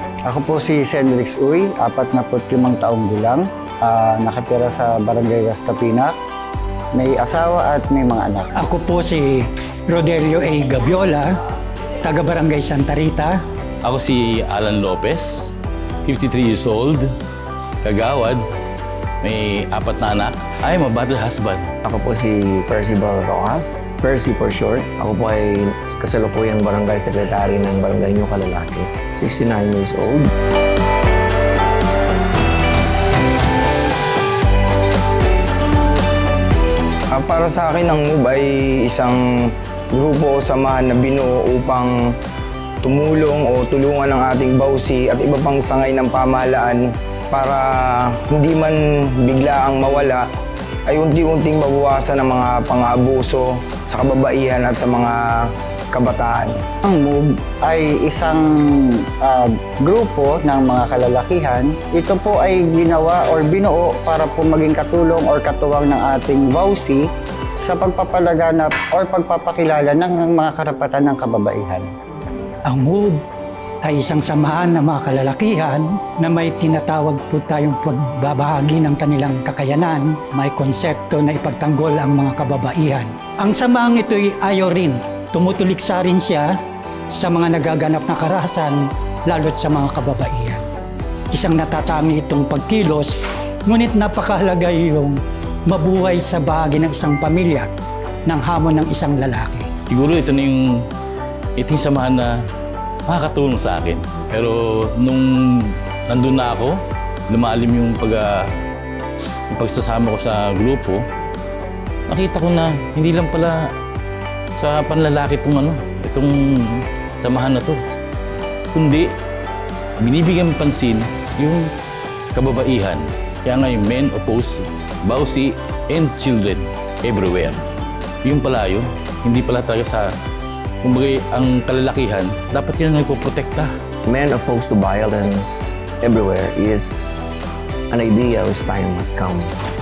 Ako po si Senrix Uy, 45 taong gulang, ah, nakatira sa Barangay Gastapinak. May asawa at may mga anak. Ako po si Rodelio A. Gabiola, taga Barangay Santa Rita. Ako si Alan Lopez, 53 years old, kagawad, may apat na anak. I'm a battle husband. Ako po si Percival Rojas, Percy for short. Ako po ay kasalukuyang barangay secretary ng barangay New Kalalaki, 69 years old. Ah, para sa akin, ang MOVE ay isang grupo o samahan na binuo upang tumulong o tulungan ang ating bawsi at iba pang sangay ng pamahalaan para hindi man bigla ang mawala ay unti-unting mabawasan ang mga pang-aabuso sa kababaihan at sa mga kabataan. Ang MOVE ay isang ah, grupo ng mga kalalakihan. Ito po ay ginawa or binuo para po maging katulong or katuwang ng ating WAUSI sa pagpapalaganap or pagpapakilala ng mga karapatan ng kababaihan. Ang MOVE ay isang samahan ng mga kalalakihan na may tinatawag po tayong pagbabahagi ng kanilang kakayanan, may konsepto na ipagtanggol ang mga kababaihan. Ang samahang ito'y ayaw rin, tumutuliksa rin siya sa mga nagaganap na karahasan, lalo't sa mga kababaihan. Isang natatangi itong pagkilos, ngunit napakahalaga yung mabuhay sa bahagi ng isang pamilya ng hamon ng isang lalaki. Siguro ito na yung, ito yung samahan na makakatulong sa akin. Pero nung nandun na ako, lumalim yung, pag, ah, yung pagsasama ko sa grupo, nakita ko na hindi lang pala sa panlalaki itong ano, itong samahan na to. Kundi, binibigyan pansin yung kababaihan. Kaya nga yung men oppose, bawsi, and children everywhere. Yung pala yun, hindi pala talaga sa, kumbaga ang kalalakihan, dapat yun ang nagpoprotekta. Men opposed to violence everywhere is an idea whose time has come.